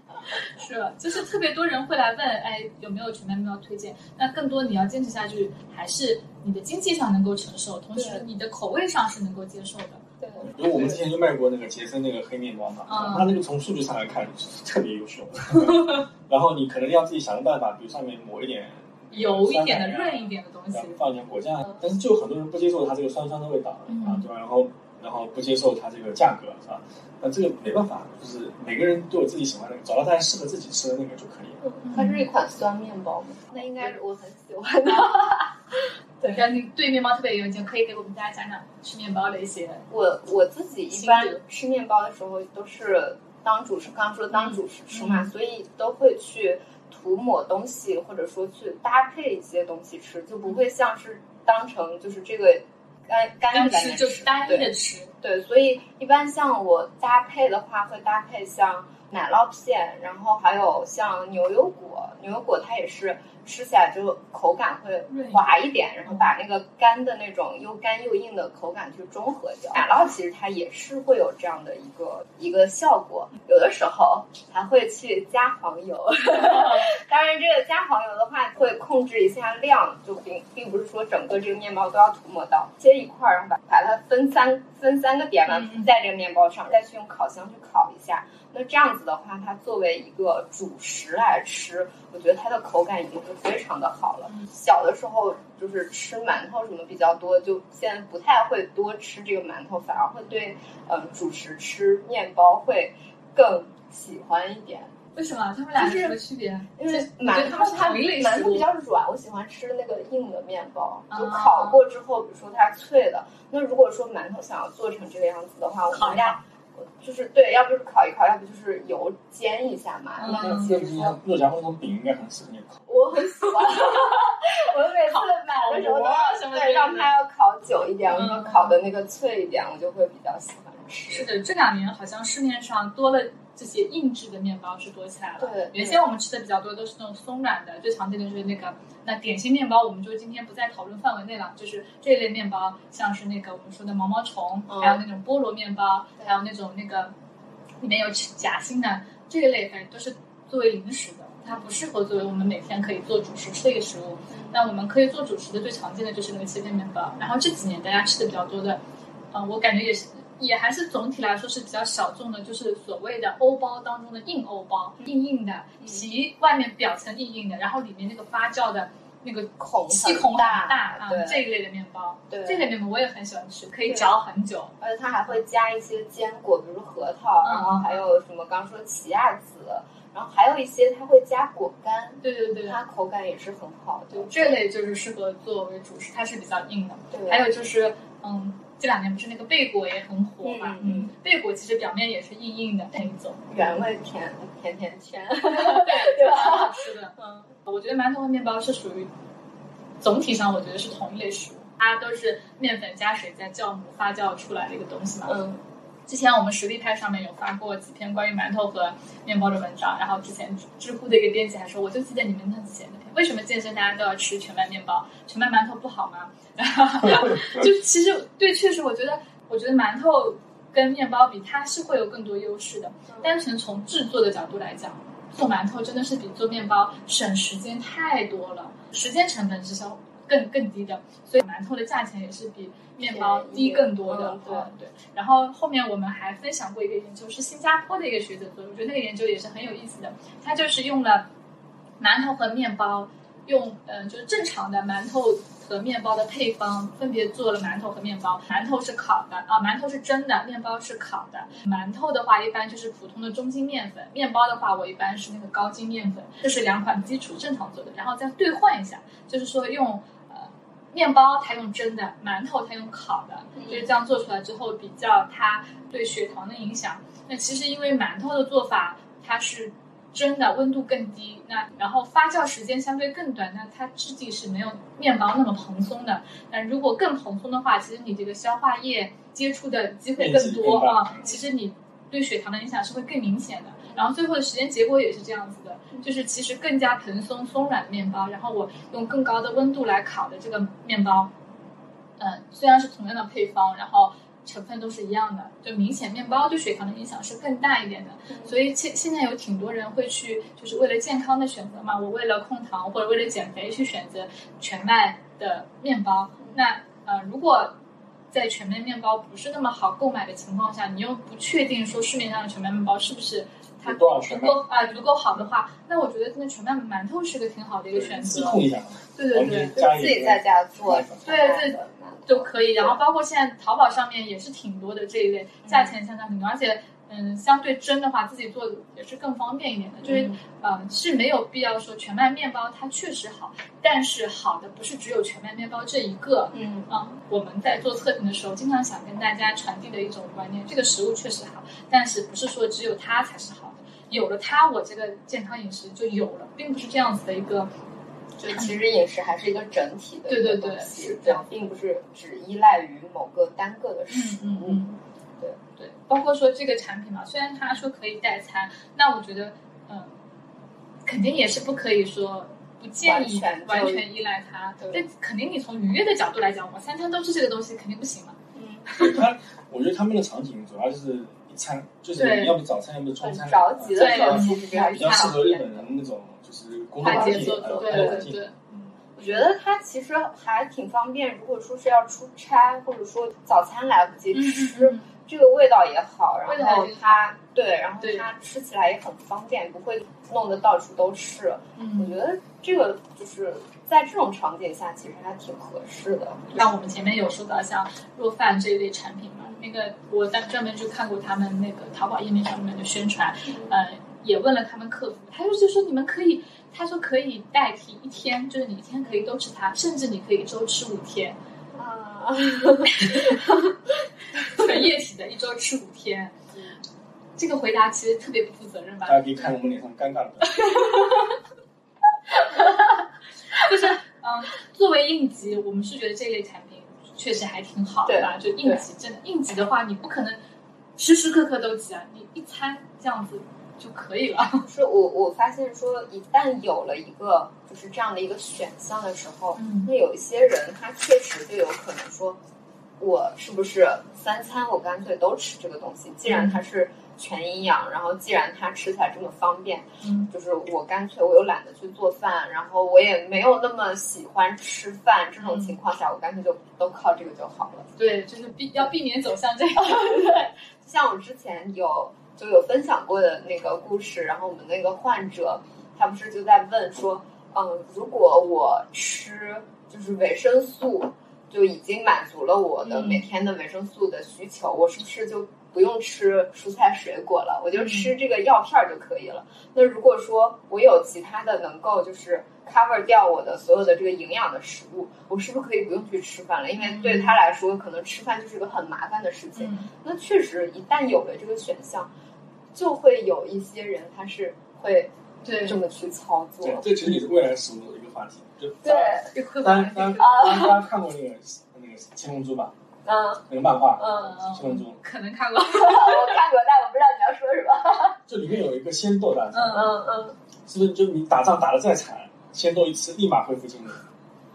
是？就是特别多人会来问，哎，有没有全麦面包推荐？那更多你要坚持下去，还是你的经济上能够承受，同时你的口味上是能够接受的。对，因为我们之前就卖过那个杰森那个黑面包嘛，嗯它那个从数据上来看是特别优秀。然后你可能要自己想个办法，比如上面抹一点油一点的、润一点的东西放一点果酱，但是就很多人不接受它这个酸酸的味道嗯啊，对吧？然后然后不接受它这个价格，是吧？那这个没办法，就是每个人都有自己喜欢的，找到大家适合自己吃的那个就可以了。它是一款酸面包？那应该是我很喜欢的。对，然后你对面包特别有意见，可以给我们大家讲讲吃面包的一些。我我自己一般吃面包的时候都是当主食，刚刚说当主食吃嘛，所以都会去涂抹东西，或者说去搭配一些东西吃，就不会像是当成就是这个干干吃就是单一的对吃，对，所以一般像我搭配的话，会搭配像奶酪片，然后还有像牛油果，牛油果它也是吃起来就口感会滑一点，然后把那个干的那种又干又硬的口感去中和掉。奶酪其实它也是会有这样的一个一个效果，有的时候还会去加黄油。当然，这个加黄油的话会控制一下量，就并并不是说整个这个面包都要涂抹到，切一块儿，然后把把它分三分三个点嘛，在这个面包上，再去用烤箱去烤一下。那这样子的话，它作为一个主食来吃，我觉得它的口感已经是非常的好了。小的时候就是吃馒头什么比较多，就现在不太会多吃这个馒头，反而会对嗯主食吃面包会更喜欢一点。为什么？他们俩有什么区别？因为馒头它馒头比较软，我喜欢吃那个硬的面包，就烤过之后，比如说它脆的。那如果说馒头想要做成这个样子的话，我们家。就是对，要不就是烤一烤，要不就是油煎一下嘛。那其实肉夹馍那种饼应该很喜欢你烤。我很喜欢，我每次买的时候都对让它要烤久一点，我说烤的那个脆一点，我就会比较喜欢吃。是的，这两年好像市面上多了。这些硬质的面包是多起来了。对，原先我们吃的比较多都是那种松软的，最常见的就是那个那点心面包，我们就今天不在讨论范围内了。就是这一类面包，像是那个我们说的毛毛虫，还有那种菠萝面包，还有那种那个里面有夹心的这一类，反正都是作为零食的，它不适合作为我们每天可以做主食吃的一个食物。那我们可以做主食的最常见的就是那个切片面包，然后这几年大家吃的比较多的，嗯，我感觉也是。也还是总体来说是比较小众的，就是所谓的欧包当中的硬欧包，硬硬的皮，外面表层硬硬的，然后里面那个发酵的那个孔气孔很大啊，这一类的面包，对，这类面包我也很喜欢吃，可以嚼很久，而且它还会加一些坚果，比如核桃，然后还有什么刚说奇亚籽，然后还有一些它会加果干，对对对，它口感也是很好的，这类就是适合作为主食，它是比较硬的，对，还有就是嗯。这两年不是那个贝果也很火嘛？嗯，贝果其实表面也是硬硬的那一种，原味甜甜甜圈，对对吧？是的，嗯，我觉得馒头和面包是属于总体上，我觉得是同一类食物，它都是面粉加水加酵母发酵出来的一个东西嘛。嗯。之前我们实力派上面有发过几篇关于馒头和面包的文章，然后之前知乎的一个编辑还说，我就记得你们那之前那篇，为什么健身大家都要吃全麦面包？全麦馒头不好吗？就其实对，确实我觉得，我觉得馒头跟面包比，它是会有更多优势的。单纯从制作的角度来讲，做馒头真的是比做面包省时间太多了，时间成本是消更更低的，所以馒头的价钱也是比。面包低更多的，对对。然后后面我们还分享过一个研究，是新加坡的一个学者做的，我觉得那个研究也是很有意思的。他就是用了馒头和面包，用嗯就是正常的馒头和面包的配方，分别做了馒头和面包。馒头是烤的啊，馒头是蒸的，面包是烤的。馒头的话一般就是普通的中筋面粉，面包的话我一般是那个高筋面粉。这是两款基础正常做的，然后再兑换一下，就是说用。面包它用蒸的，馒头它用烤的，就是这样做出来之后比较它对血糖的影响。那其实因为馒头的做法它是蒸的，温度更低，那然后发酵时间相对更短，那它质地是没有面包那么蓬松的。那如果更蓬松的话，其实你这个消化液接触的机会更多啊，其实你对血糖的影响是会更明显的。然后最后的实验结果也是这样子的，就是其实更加蓬松松软的面包，然后我用更高的温度来烤的这个面包，嗯，虽然是同样的配方，然后成分都是一样的，就明显面包对血糖的影响是更大一点的。所以现现在有挺多人会去，就是为了健康的选择嘛，我为了控糖或者为了减肥去选择全麦的面包。那呃，如果在全麦面包不是那么好购买的情况下，你又不确定说市面上的全麦面包是不是？它足够啊，足够好的话，那我觉得那全麦馒头是个挺好的一个选择。对对对，自己在家做，对对都可以。然后包括现在淘宝上面也是挺多的这一类，价钱相差很多，而且嗯，相对蒸的话自己做也是更方便一点的。就是嗯，是没有必要说全麦面包它确实好，但是好的不是只有全麦面包这一个。嗯啊，我们在做测评的时候，经常想跟大家传递的一种观念，这个食物确实好，但是不是说只有它才是好的。有了它，我这个健康饮食就有了，并不是这样子的一个。就其实饮食还是一个整体的，对对对，这样并不是只依赖于某个单个的食物。嗯嗯。对对，包括说这个产品嘛，虽然他说可以代餐，那我觉得，嗯，肯定也是不可以说不建议完全完全依赖它。对但肯定你从愉悦的角度来讲，我三餐都是这个东西肯定不行嘛。嗯，对他，我觉得他们的场景主要就是一餐，就是你要不早餐，要么中很餐，着急的时比较适合日本人那种就是工作快环境，节奏的，对。对对，嗯，我觉得它其实还挺方便。如果说是要出差，或者说早餐来不及嗯吃，嗯这个味道也好，然后它对，然后它吃起来也很方便，不会弄得到处都是。嗯嗯。我觉得这个就是在这种场景下，其实还挺合适的。像我们前面有说到像若饭这一类产品嘛，那个我在专门就看过他们那个淘宝页面上面的宣传，呃，也问了他们客服，他就就说你们可以，他说可以代替一天，就是你一天可以都吃它，甚至你可以一周吃五天，啊，纯液体的一周吃五天。这个回答其实特别不负责任吧大？家可以看我们脸上尴尬的。就是嗯，作为应急，我们是觉得这类产品确实还挺好的吧？就应急，真的应急的话，你不可能时时刻刻都急啊，你一餐这样子就可以了。是我我发现说，一旦有了一个就是这样的一个选项的时候，嗯那有一些人他确实就有可能说，我是不是三餐我干脆都吃这个东西？既然它是全营养，然后既然它吃起来这么方便，嗯，就是我干脆我又懒得去做饭，然后我也没有那么喜欢吃饭，这种情况下，我干脆就都靠这个就好了。对，就是避要避免走向这样。对，像我之前有就有分享过的那个故事，然后我们那个患者他不是就在问说，嗯，如果我吃就是维生素就已经满足了我的嗯每天的维生素的需求，我是不是就不用吃蔬菜水果了？我就吃这个药片儿就可以了。那如果说我有其他的能够就是 cover 掉我的所有的这个营养的食物，我是不是可以不用去吃饭了？因为对他来说，可能吃饭就是个很麻烦的事情。嗯那确实，一旦有了这个选项，就会有一些人他是会对，这么去操作。对，这其实也是未来食物的一个话题。就对，这会大吧家大家大家看过那个那个《七龙珠》吧？嗯那个漫画嗯，《七龙珠》，可能看过。我看过，但我不知道你要说什么。就里面有一个仙豆大战，嗯嗯嗯，是不是？就你打仗打得再惨，仙豆一吃立马恢复精力，